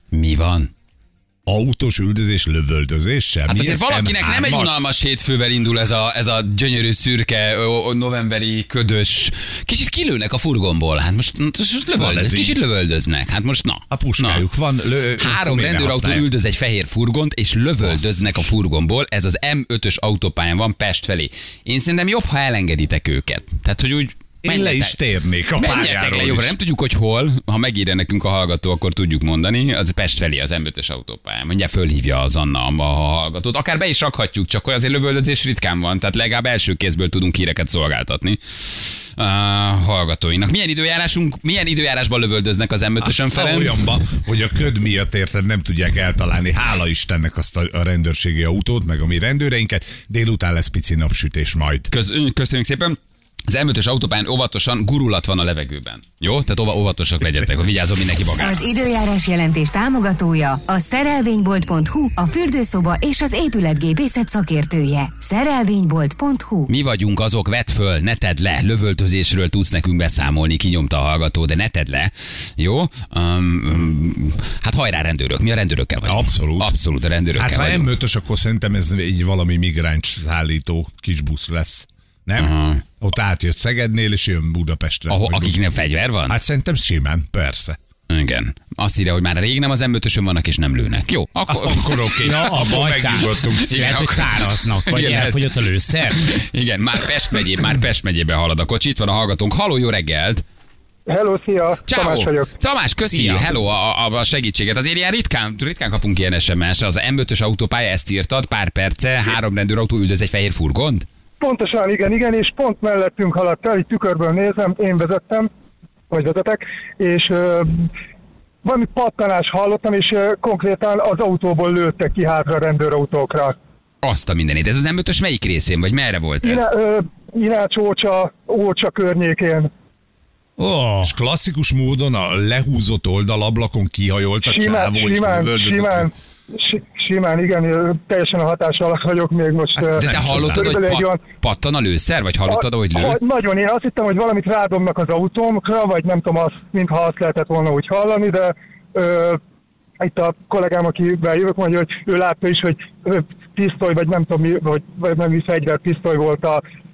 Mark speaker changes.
Speaker 1: Mi van?
Speaker 2: Autós üldözés, lövöldözéssel?
Speaker 1: Hát
Speaker 2: Mi
Speaker 1: azért
Speaker 2: ez?
Speaker 1: valakinek nem egy
Speaker 2: M3-as?
Speaker 1: unalmas hétfővel indul ez a, ez a gyönyörű, szürke, ö, ö, novemberi, ködös. Kicsit kilőnek a furgonból, hát most, most
Speaker 2: Van
Speaker 1: lövöldöz,
Speaker 2: ez így.
Speaker 1: kicsit lövöldöznek. Hát most na.
Speaker 2: A puskájuk van. Lő,
Speaker 1: Három
Speaker 2: miért ne
Speaker 1: rendőrautó
Speaker 2: használják?
Speaker 1: üldöz egy fehér furgont, és lövöldöznek a furgonból. Ez az M5-ös autópályán van Pest felé. Én szerintem jobb, ha elengeditek őket. Tehát, hogy úgy
Speaker 2: Én le is térnék a
Speaker 1: Menjetek le
Speaker 2: pályáról
Speaker 1: jobbra,
Speaker 2: is.
Speaker 1: nem tudjuk, hogy hol. Ha megírja nekünk a hallgató, akkor tudjuk mondani. Az Pest felé az M5-ös autópályán. Mondja, fölhívja az Anna a a hallgatót. Akár be is rakhatjuk, csak hogy azért lövöldözés ritkán van. Tehát legalább első kézből tudunk híreket szolgáltatni a hallgatóinak. Milyen időjárásunk, milyen időjárásban lövöldöznek az M5-ösön,
Speaker 2: Ha
Speaker 1: Ferenc?
Speaker 2: Olyanba, hogy a köd miatt érted, nem tudják eltalálni. Hála Istennek azt a, a rendőrségi autót, meg a mi rendőreinket. Délután lesz pici napsütés majd.
Speaker 1: Köz, köszönjük szépen. Az elmötös autópályán óvatosan gurulat van a levegőben. Jó? Tehát óva, óvatosak legyetek, hogy vigyázzon mindenki magára.
Speaker 3: Az időjárás jelentés támogatója a szerelvénybolt.hu, a fürdőszoba és az épületgépészet szakértője. Szerelvénybolt.hu
Speaker 1: Mi vagyunk azok, vedd föl, ne tedd le, lövöldözésről tudsz nekünk beszámolni, kinyomta a hallgató, de ne tedd le, jó? Um, um, hát hajrá rendőrök, mi a rendőrökkel vagyunk?
Speaker 2: Abszolút.
Speaker 1: Abszolút a rendőrökkel
Speaker 2: Hát ha
Speaker 1: vagyunk.
Speaker 2: M5-ös, akkor szerintem ez egy valami migráns szállító kis busz lesz. Nem? Uh-huh. Ott átjött Szegednél, és jön Budapestre.
Speaker 1: Ahol,
Speaker 2: Vagy
Speaker 1: akiknél fegyver van?
Speaker 2: Hát szerintem simán, persze.
Speaker 1: Igen. Azt írja, hogy már rég nem az m vannak, és nem lőnek. Jó, akkor,
Speaker 2: Akkor oké,
Speaker 4: Ja, a
Speaker 2: akkor
Speaker 4: baj,
Speaker 2: megnyugodtunk.
Speaker 1: Igen,
Speaker 4: Lehet, hogy
Speaker 1: akkor-
Speaker 4: tároznak, vagy
Speaker 1: Igen, lehet.
Speaker 4: elfogyott a lőszer.
Speaker 1: Igen, már Pest megyé, már Pest megyébe halad a kocsi. Itt van a hallgatónk. Haló, jó reggelt!
Speaker 5: Hello, szia!
Speaker 1: Ciao.
Speaker 5: Tamás vagyok.
Speaker 1: Tamás, köszi,
Speaker 4: Szia.
Speaker 1: hello a, a, a, segítséget. Azért ilyen ritkán, ritkán kapunk ilyen SMS. Az M5-ös autópálya ezt írtad, pár perce, három rendőrautó üldöz egy fehér furgont.
Speaker 5: Pontosan, igen, igen, és pont mellettünk haladt el, így tükörből nézem, én vezettem, vagy vezetek, és ö, valami pattanás hallottam, és ö, konkrétan az autóból lőttek ki hátra a rendőrautókra.
Speaker 1: Azt a mindenit. Ez az M5-ös melyik részén, vagy merre volt ez?
Speaker 5: Iná, ö, Inács Ócsa, Ócsa környékén.
Speaker 4: Ó,
Speaker 2: És klasszikus módon a lehúzott oldalablakon kihajolt a
Speaker 5: Simán,
Speaker 2: csávó, és
Speaker 5: simán,
Speaker 2: lövöldözött.
Speaker 5: simán, si- simán, igen, ö, teljesen a hatás alatt vagyok még most. ö,
Speaker 1: Hát, De te
Speaker 2: nem
Speaker 1: hallottad, hogy
Speaker 2: csodálom.
Speaker 5: Körülbelül egy
Speaker 1: pat,
Speaker 5: olyan-
Speaker 1: pattan a lőszer, vagy hallottad, hogy
Speaker 5: A-
Speaker 1: lő?
Speaker 5: a- Nagyon, én azt hittem, hogy valamit rádomnak az autómra, vagy nem tudom, azt, mintha azt lehetett volna úgy hallani, de ö, itt a kollégám, akivel jövök, mondja, hogy ő látta is, hogy ö, pisztoly, vagy nem tudom, mi, vagy, vagy nem mi fegyver, pisztoly volt a